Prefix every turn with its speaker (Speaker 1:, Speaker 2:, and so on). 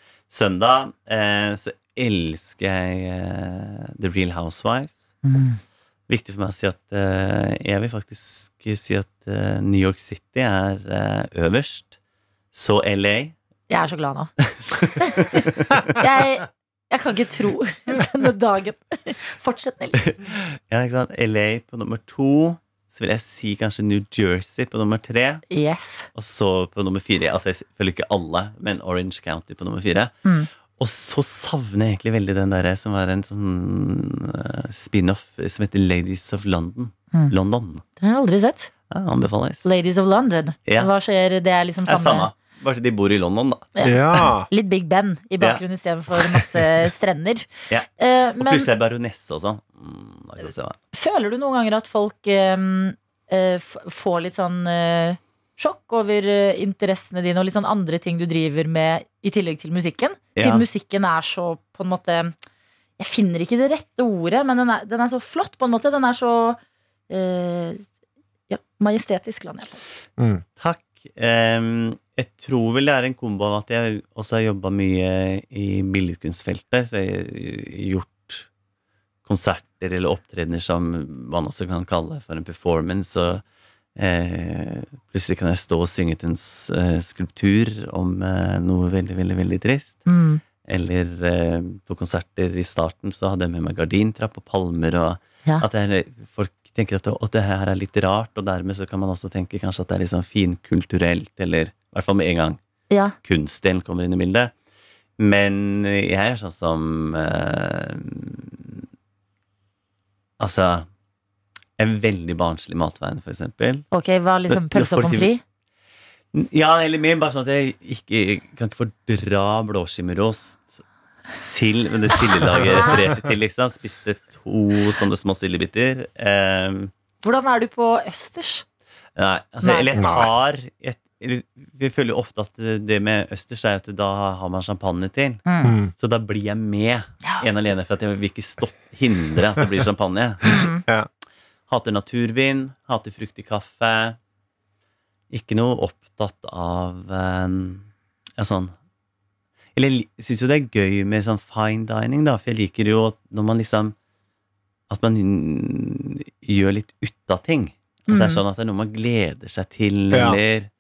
Speaker 1: søndag. Eh, så elsker jeg eh, The Real Housewives.
Speaker 2: Mm.
Speaker 1: viktig for meg å si at eh, jeg vil faktisk si at eh, New York City er eh, øverst. Så LA.
Speaker 2: Jeg er så glad nå. jeg, jeg kan ikke tro denne dagen. Fortsett, Nils.
Speaker 1: Ja, ikke sant? LA på nummer to. Så vil jeg si kanskje New Jersey på nummer tre.
Speaker 2: Yes.
Speaker 1: Og så på nummer fire Altså, jeg følger ikke alle, men Orange County på nummer fire.
Speaker 2: Mm.
Speaker 1: Og så savner jeg egentlig veldig den derre som var en sånn eh, spin-off som heter Ladies of London.
Speaker 2: Mm.
Speaker 1: London.
Speaker 2: Det har jeg aldri sett.
Speaker 1: Ja, anbefales.
Speaker 2: Ladies of London.
Speaker 1: Ja.
Speaker 2: Hva skjer? Det er liksom
Speaker 1: Det er
Speaker 2: samme,
Speaker 1: samme. Bare at de bor i London, da.
Speaker 3: Ja.
Speaker 2: Litt Big Ben i bakgrunnen istedenfor masse strender.
Speaker 1: Ja.
Speaker 2: Eh,
Speaker 1: Og
Speaker 2: men
Speaker 1: plutselig er baronesse og sånn. Mm, da kan jeg se hva.
Speaker 2: føler du noen ganger at folk eh, eh, f- får litt sånn eh, sjokk over eh, interessene dine og litt sånn andre ting du driver med i tillegg til musikken?
Speaker 1: Ja.
Speaker 2: Siden musikken er så på en måte Jeg finner ikke det rette ordet, men den er, den er så flott, på en måte. Den er så eh, ja, majestetisk, lander jeg på.
Speaker 3: Hmm.
Speaker 1: Takk. Em, jeg tror vel det er en kombo av at jeg også har jobba mye i billedkunstfeltet. Så jeg har gjort konserter eller opptredener som man også kan kalle for en performance. Og eh, plutselig kan jeg stå og synge til en s- eh, skulptur om eh, noe veldig, veldig, veldig trist.
Speaker 2: Mm.
Speaker 1: Eller eh, på konserter i starten så hadde jeg med meg gardintrapp og palmer. og
Speaker 2: Ja.
Speaker 1: at det er, Folk tenker at «Å, det her er litt rart, og dermed så kan man også tenke kanskje at det er litt sånn finkulturelt, eller i hvert fall med en gang
Speaker 2: Ja.
Speaker 1: kunstdelen kommer inn i bildet. Men jeg er sånn som eh, Altså En veldig barnslig matveien, for eksempel.
Speaker 2: Ok, hva er liksom
Speaker 1: Det- det
Speaker 2: pølse og
Speaker 1: får
Speaker 2: pommes
Speaker 1: til-
Speaker 2: frites?
Speaker 1: Ja, eller mer bare sånn at jeg ikke, jeg kan ikke fordra blåskimmerost. Sild, men det sildelaget jeg refererte til, liksom. Spiste to sånne små sildebiter. Eh,
Speaker 2: Hvordan er du på østers?
Speaker 1: nei, altså,
Speaker 2: Nei.
Speaker 1: eller jeg
Speaker 3: Nei.
Speaker 1: tar jeg, eller, Vi føler jo ofte at det med østers er at da har man champagne til.
Speaker 2: Mm.
Speaker 3: Hmm.
Speaker 1: Så da blir jeg med
Speaker 2: Ja.
Speaker 1: en alene, for at jeg vil ikke stopp, hindre at det blir champagne.
Speaker 3: Ja.
Speaker 1: Hater naturvin, hater fruktig kaffe. Ikke noe opptatt av eh, ja, sånn Eller jeg syns jo det er gøy med sånn fine dining, da, for jeg liker jo at når man liksom At man mm, gjør litt ut av ting. At det er sånn at det er noe man gleder seg til,
Speaker 3: Ja.
Speaker 1: eller